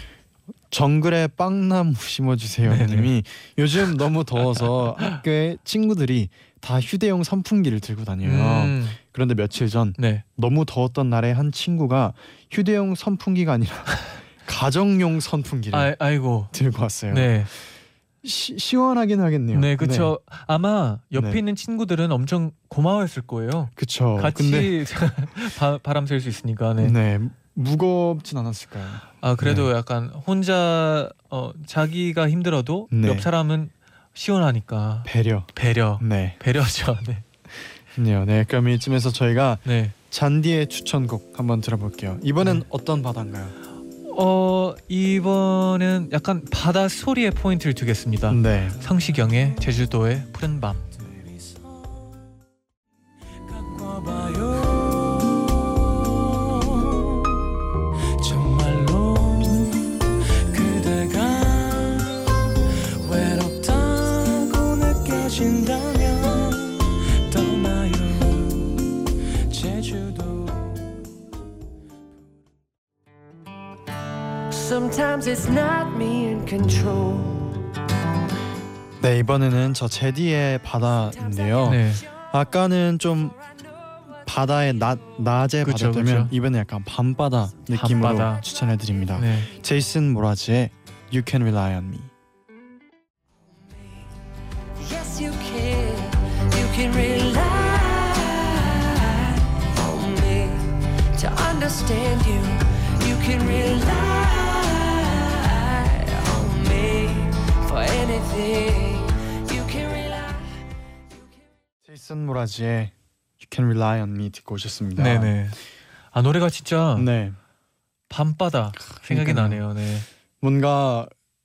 정글에 빵나무 심어주세요. 님이 요즘 너무 더워서 학교에 친구들이 다 휴대용 선풍기를 들고 다녀요. 음, 그런데 며칠 전 네. 너무 더웠던 날에 한 친구가 휴대용 선풍기가 아니라 가정용 선풍기를 아, 아이고. 들고 왔어요. 네. 시, 시원하긴 하겠네요. 네, 그렇죠. 아마 옆에 네. 있는 친구들은 엄청 고마워했을 거예요. 네, 그쵸. 같이 근데 바, 바람 쐴 수 있으니까. 네. 네. 무겁진 않았을까요? 아 그래도 약간 혼자 어, 자기가 힘들어도 네. 옆 사람은 시원하니까 배려. 배려 네. 배려죠. 네. 네요. 네. 그럼 이쯤에서 저희가 네. 잔디의 추천곡 한번 들어볼게요. 이번엔 어떤 바다인가요? 어 이번엔 약간 바다 소리에 포인트를 두겠습니다. 네. 성시경의 제주도의 푸른 밤. 바꿔봐요 정말로 그대가 외롭다고 느껴진다면 떠나요 제주도 Sometimes it's not me in control. 네, 이번에는 저 제디의 바다인데요. 네. 아까는 좀 바다의 낮 낮에 그쵸, 바다였다면 그쵸. 이번에 약간 밤바다 느낌으로 밤바다. 추천해 드립니다. 네. 제이슨 모라지의 You Can Rely on Me. Yes, you can. You can rely on me to understand you. You can rely on me for anything. You can rely. 제이슨 모라지의 You Can Rely on Me 듣고 오셨습니다. 네네. 아 노래가 진짜 네. 밤바다 생각이 그러니까요. 나네요. 네. 뭔가